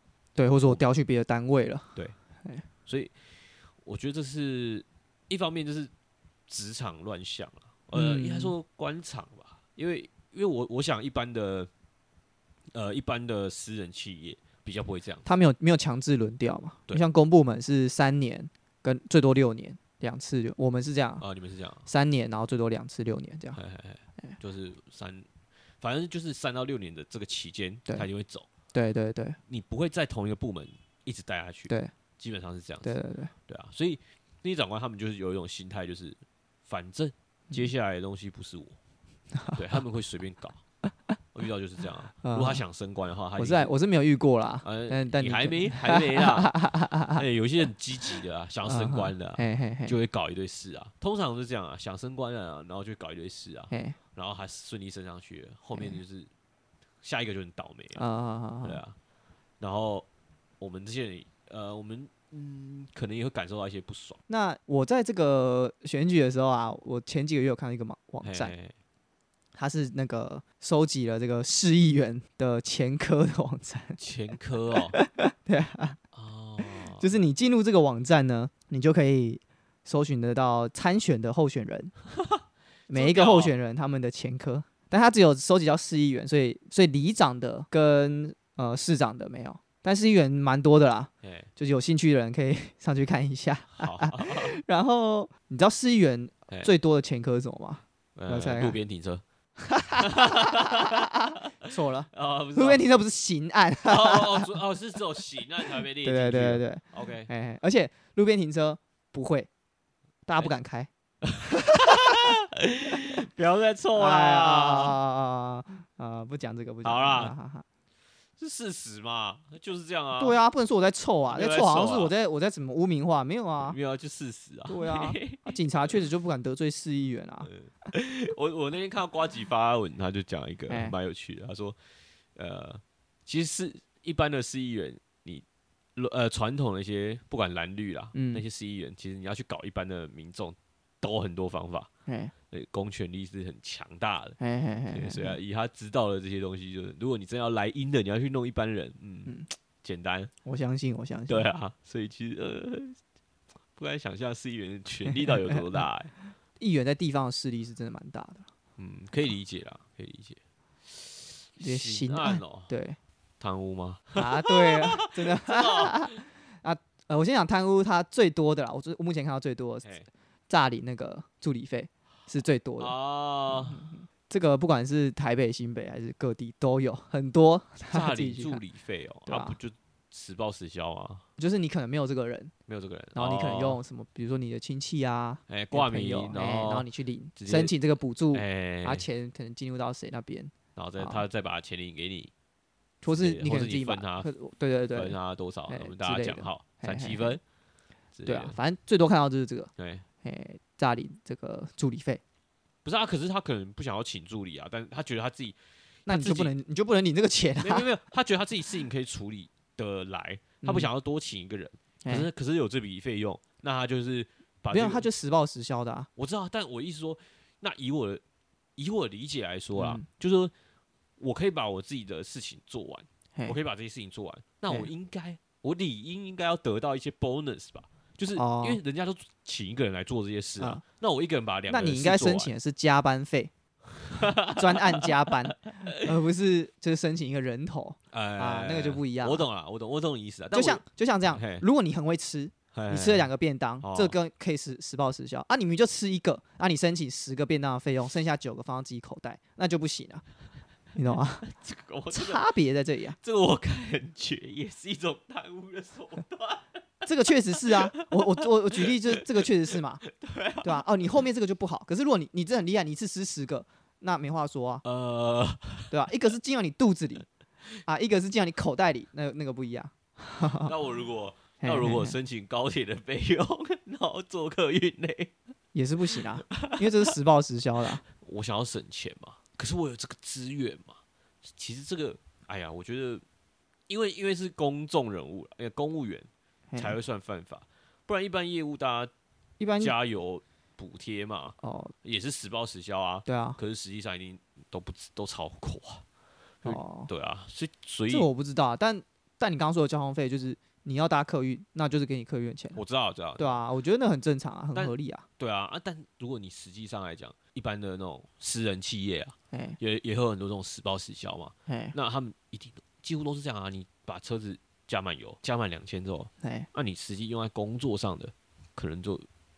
对，或者我调去别的单位了，所以我觉得这是一方面就是职场乱象啊，呃，嗯应该说官场吧，因为因为我我想一般的呃一般的私人企业比较不会这样，他没有没有强制轮调嘛，对像公部门是三年跟最多六年两次轮，我们是这样，啊、你们是这样啊、三年然后最多两次六年这样，嘿嘿嘿，就是三，反正就是三到六年的这个期间，对他就会走，对对对你不会在同一个部门一直待下去，对基本上是这样子，对对对，对啊，所以那些长官他们就是有一种心态，就是反嗯正接下来的东西不 是我，对他们会随便搞。我遇到就是这样、 啊，如果他想升官的话，他一嗯我定是还我是没有遇过啦，呃，但但你你还可 没还没啦，哎，有一些很积极的啊，想要升官的啊、嗯嘿嘿嘿，就会搞一堆事啊，通常是这样啊，想升官的啊，然后就搞一堆事啊，嘿然后还顺利升上去了，后嗯面就是下一个就很倒霉啊啊，啊啊对啊，啊，然后我们这些人，呃，我们嗯，可能也会感受到一些不爽。那我在这个选举的时候啊，我前几个月有看到一个网网嘿站，嘿它是那个收集了这个市议员的前科的网站，前科哦， 对啊，哦，就是你进入这个网站呢，你就可以搜寻得到参选的候选 人，每一个哦候选人他们的前科，但他只有收集到市议员，所以所以里长的跟呃市长的没有，但市议员蛮多的啦，哎，就是有兴趣的人可以 上去看一下。好， 然后你知道市议员哎最多的前科是什么吗？呃我猜啊看路边停车 错了。啊，不是路边停停车不是刑案， 哦哦哦，哦是走行啊才被列对对对对对， ，OK，哎，而且路边停车不会，大家不敢开。不要再凑哎啊啦，啊啊啊！不讲这个，不讲。好啦哈哈哈是事实嘛，就是这样啊。对啊，不能说我在臭啊，没在有在臭好臭像是啊我在我在怎么污名化，没有啊。没有啊，就事实啊。对啊，啊警察确实就不敢得罪市议员啊。我我那天看到瓜吉发文，他就讲一个哎蛮有趣的，他说，呃，其实是一般的市议员，你呃传统的一些不管蓝绿啦，嗯那些市议员，其实你要去搞一般的民众，都有很多方法，哎对，公权力是很强大的。哎对，哎所以啊以他知道的这些东西，就是如果你真要来阴的，你要去弄一般人，嗯，嗯简单，我相信，我相信。对啊，所以其实呃，不敢想象市议员的权力到底有多大、 欸，议员在地方的势力是真的蛮大的。嗯，可以理解啦，可以理解。这些刑案案哦、对贪污吗？ 啊，对了，真的啊。呃，我先讲贪污，它最多的啦，我最我目前看到最多的是哎诈领那个助理费是最多的。嗯啊，这个不管是台北、新北还是各地都有很多诈大家自己领去助看理费哦、对那啊不就实报实销吗？就是你可能没有这个人，没有这个人，然后你可能哦用什么，比如说你的亲戚啊、哎你的挂朋名，友哎，然后后你去领直接申请这个补助，哎，把钱可能进入到谁那边，然后再啊他再把钱领给你，或之类是的你或可是能自你己买分他可对对分对他多少？哎我们大之家类的讲好，嘿三嘿七嘿分之对类啊的，，反正最多看到就是这个，对。哎，诈领这个助理费，不是啊，可是他可能不想要请助理啊，但是他觉得他自己那你自就不己能你就不能领这个钱没有啊没，有没有，他觉得他自己事情可以处理得来，他不嗯想要多请一个人，可哎是可是有这笔费用，那他就是把没这有个他就实报实销的啊，我知道，但我意思说，那以我的以我的理解来说啦，嗯就是说我可以把我自己的事情做完，嘿我可以把这些事情做完，那嘿我应该我理应应该要得到一些 bonus 吧。就是因哦为人家都请一个人来做这些事啊，啊那我一个人把两个那人你事应该做完申请的是加班费，专案 加班，而不是就是申请一个人头哎啊，那个就不一样。我，懂了，我懂，我懂你意思了。啊但就我哎像就像这样嘿，如果你很会吃，嘿你吃了两个便当哦，这个可以实实报实销啊。你明明就吃一个，啊，你申请十个便当的费用，剩下九个放到自己口袋，那就不行啊，你懂吗？这个 我这个差别在这里啊，这个我感觉也是一种贪污的手 段。这个确实是啊，我我我我举例就是这个确实 是嘛，啊对吧？哦，你后面这个就不好，可是如果你你真的很厉害，你一次吃十个，那没话说啊。呃，对吧、一个是进到你肚子里啊，一个是进到你口袋里，那那个不一样。那我如果嘿那如果嘿嘿申请高铁的费用， 然后做客运呢？也是不行啊，因为这是实报实销 的啊、我想要省钱嘛，可是我有这个资源嘛。其实这个，哎呀，我觉得，因为因为是公众人物啦，呃，公务员嘿才会算犯法，不然一般业务大家一般加油补贴嘛，哦，也是实报实销啊。对啊，可是实际上一定都不止都超过啊，就哦，对啊，所以所以这我不知道啊，但但你刚刚说的交通费就是你要搭客运，那就是给你客运的钱啊，我知道，我知道，对啊，我觉得那很正常啊，但很合理啊，对啊啊！但如果你实际上来讲，一般的那种私人企业啊，哎也也会有很多这种实报实销嘛，哎那他们一定都几乎都是这样啊，你把车子加满油，加满两千之后，哎，那、你实际用在工作上的，可能就